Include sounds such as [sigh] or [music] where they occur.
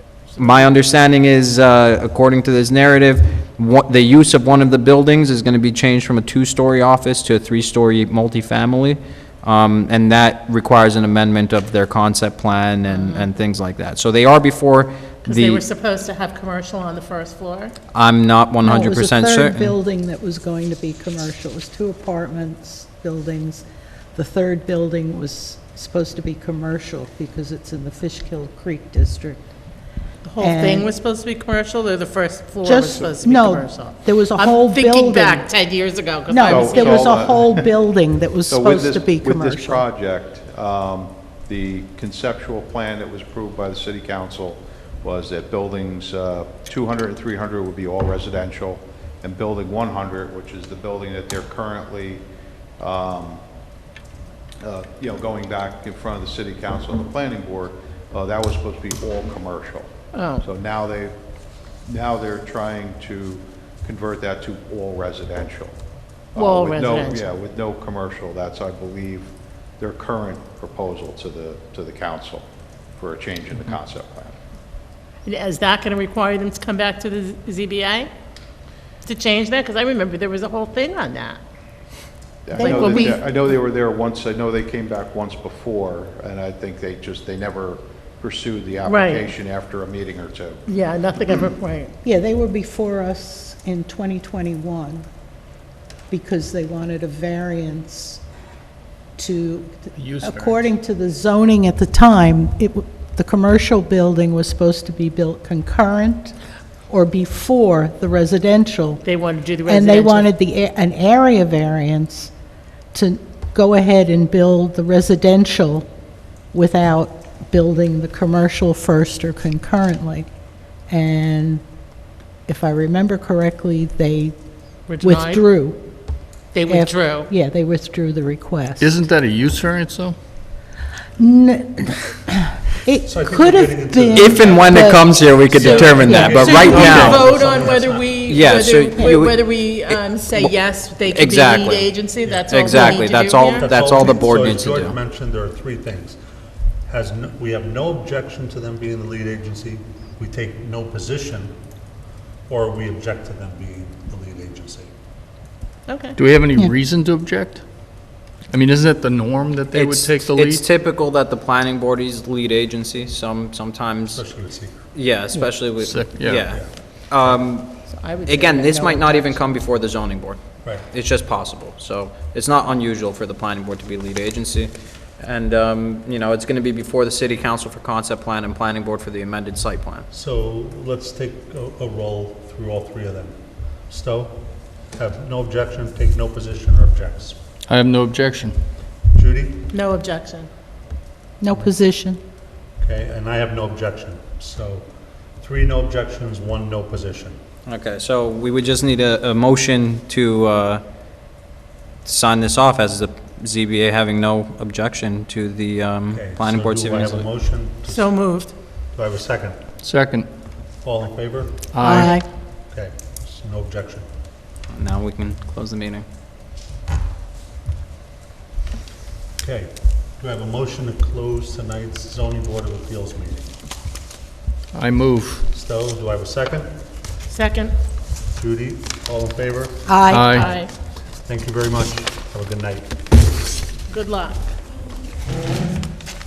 My understanding is, uh, according to this narrative, what, the use of one of the buildings is going to be changed from a two-story office to a three-story multifamily, um, and that requires an amendment of their concept plan and, and things like that. So they are before Because they were the, supposed to have commercial on the first floor. I'm not one No, hundred percent Oh, It was a third certain. building that was going to be commercial. It was two apartments, buildings. The third building was supposed to be commercial because it's in the Fishkill Creek District. The whole thing And- was supposed to be commercial, or the first floor was Just- supposed to be no, commercial? there was a whole I'm thinking building. back 10 years ago, because I No, was there here. was so, a uh, [laughs] whole building that was So with supposed this, to be with this commercial. project, um, the conceptual plan that was approved by the city council was that buildings uh, 200 and 300 would be all residential, and building 100, which is the building that they're currently, um, uh, you know, going back in front of the city council and the planning board, uh, that was supposed to be all commercial. Oh. So now they, now they're trying to convert that to all residential. Uh, All with no- residential. Yeah, with no commercial. That's, I believe, their current proposal to the, to the council for a change in the Mm-hmm. concept plan. Is that going to require them to come back to the Z- ZBA to change that? Because I remember there was a whole thing on that. I They- know well, that- we- I know they were there once, I know they came back once before, and I think they just, they never pursued the Right. application after a meeting or two. Yeah, nothing ever, right. Yeah, they were before us in 2021 because they wanted a variance to, according to the zoning at the time, it, w- the commercial building was supposed to be built concurrent or before the residential. They wanted to do the And they residential. wanted the, a- an area variance to go ahead and build the residential without building the commercial first or concurrently. And if I remember correctly, they Were denied? withdrew. They af- withdrew. Yeah, they withdrew the request. Isn't that a use variance, though? N- It could have been. If and when it but- comes here, we could determine that, but So right you want to now, vote on whether we, Yeah, so whether- you- whether we um, say yes, they can be lead Exactly. agency? That's all we need Exactly, to that's do all- here? that- That's all the board So as needs to do. George mentioned, there are three things. Has, no- we have no objection to them being the lead agency, we take no position, or we object to them being the lead agency. Okay. Do we have any reason to object? I mean, isn't that the norm that they would it's, take the it's lead? typical that the planning board is lead agency, some, sometimes Especially with secret. Yeah, especially with, Sec- yeah. yeah. Um, I would say Again, we this have might no not even come before the zoning board. Right. It's just possible. So it's not unusual for the planning board to be lead agency. And, um, you know, it's going to be before the city council for concept plan and planning board for the amended site plan. So let's take a, a roll through all three of them. Stowe, have no objection, take no position or objects. I have no objection. Judy, No objection. No position. okay, and I have no objection. So three no objections, one no position. Okay, so we would just need a, a motion to, uh, sign this off as the ZBA having no objection to the, um, Okay, planning so board. Do I have a Do motion? So moved. Do I have a second? Second. All in favor? Aye. Okay, so no objection. Now we can close the meeting. Okay, do I have a motion to close tonight's zoning board of appeals meeting? I move. Stowe, do I have a second? Second? Judy, all in favor? Aye. Aye. Thank you very much. Have a good night. Good luck.